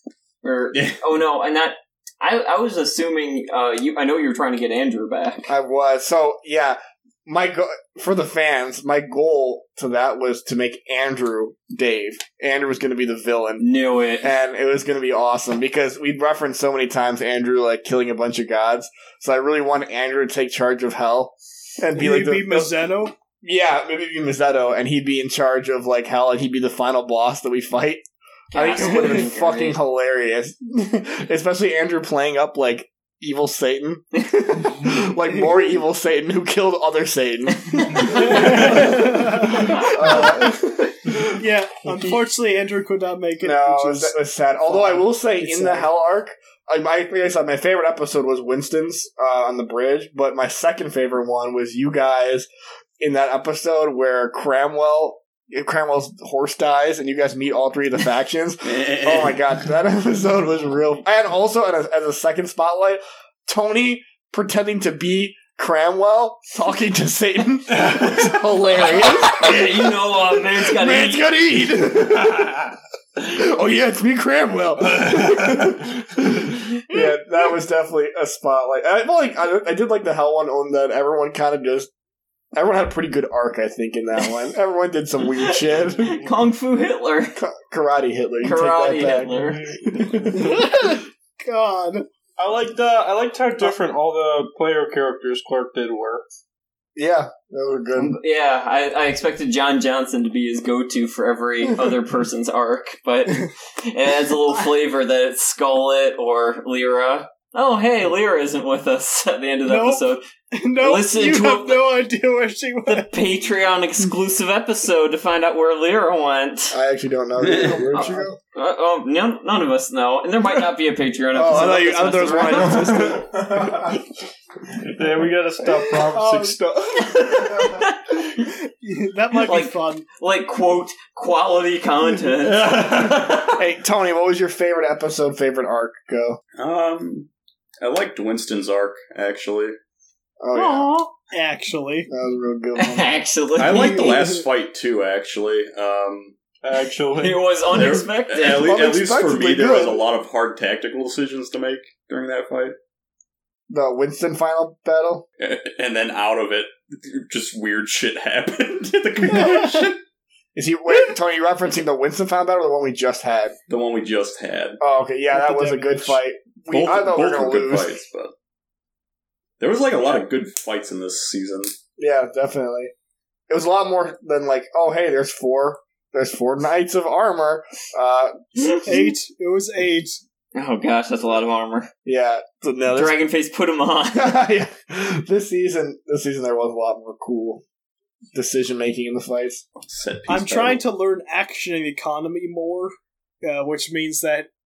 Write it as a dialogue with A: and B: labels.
A: Or
B: Yeah.
A: oh no, and that I I was assuming uh, you. I know you were trying to get Andrew back.
C: I was. So yeah, my go- for the fans, my goal to that was to make Andrew Dave. Andrew was going to be the villain.
A: Knew it.
C: and it was going to be awesome because we'd referenced so many times Andrew like killing a bunch of gods. So I really want Andrew to take charge of hell and be like the,
D: Mazzano.
C: yeah, maybe be Mazzetto, and he'd be in charge of like hell, and he'd be the final boss that we fight. I think it would have been fucking hilarious, especially Andrew playing up like evil Satan, like more evil Satan who killed other Satan. Uh,
D: Yeah, unfortunately, Andrew could not make it.
C: No,
D: which
C: that was sad. Although I will say,
D: It's
C: in the
D: sad.
C: Hell arc, I, my, like I said, my favorite episode was Winston's uh, on the bridge, but my second favorite one was you guys in that episode where Cramwell, Cramwell's horse dies, and you guys meet all three of the factions. oh my god, that episode was real. And also, as, as a second spotlight, Tony pretending to be Cramwell talking to Satan was hilarious.
A: Yeah, you know, uh, man's got
C: Man's
A: to
C: gonna eat. oh yeah, it's me, Cramwell. yeah, that was definitely a spotlight. I feel like I, I did like the hell one on that. Everyone kind of just everyone had a pretty good arc, I think, in that one. everyone did some weird shit.
A: Kung Fu Hitler.
C: Ka- Karate Hitler. You
A: Karate
C: take that
A: Hitler.
D: is- God.
E: I liked uh, I liked how different all the player characters Clark did were.
C: Yeah, that was good.
A: Yeah, I, I expected John Johnson to be his go-to for every other person's arc, but it adds a little flavor that it's Scullet or Lyra. Oh, hey, Lyra isn't with us at the end of the
D: Nope.
A: episode.
D: No,
A: Listen
D: you
A: to
D: have
A: him.
D: no idea where she
A: The
D: went.
A: Patreon exclusive episode to find out where Lyra went.
C: I actually don't know. Where'd you go?
A: Uh, oh, none, none of us know, and there might not be a Patreon episode.
C: Oh, I thought you-
A: of this
C: I thought there was one I
A: messing around.
C: noticed.
E: Yeah, we gotta stop
D: Oh,
E: promising
D: that might
A: Like-
D: be fun.
A: like quote quality content.
E: stuff.
C: Hey Tony, what was your favorite episode? Favorite arc? Go.
B: Um, I liked Winston's arc actually.
C: Oh yeah,
D: Actually,
C: that was a real good one.
A: Actually,
B: I liked the last fight too. Actually, um,
E: Actually,
A: It was unexpected.
B: There, at, le- at least for
C: Unexpectedly
B: me, there was
C: good.
B: a lot of hard tactical decisions to make during that fight,
C: The Winston final battle.
B: A- and then out of it, just weird shit happened. the conclusion,
C: Is he wait, Tony? You referencing the Winston final battle or the one we just had?
B: the one we just had.
C: Oh, okay, yeah,
D: With
C: that
D: the
C: was a good
D: damage.
C: fight. We,
B: both
C: I thought we were
B: both
C: gonna
B: were good
C: lose.
B: fights, but there was like a lot of good fights in this season.
C: Yeah, definitely. It was a lot more than like, oh hey, there's four, there's four knights of armor. Uh,
D: eight. It was eight.
A: oh gosh, that's a lot of armor.
C: yeah, so now there's-
A: Dragon face put him on.
C: yeah. This season, this season there was a lot more cool decision making in the fights.
B: Set piece
D: I'm
B: battle.
D: trying to learn action and economy more, uh, which means that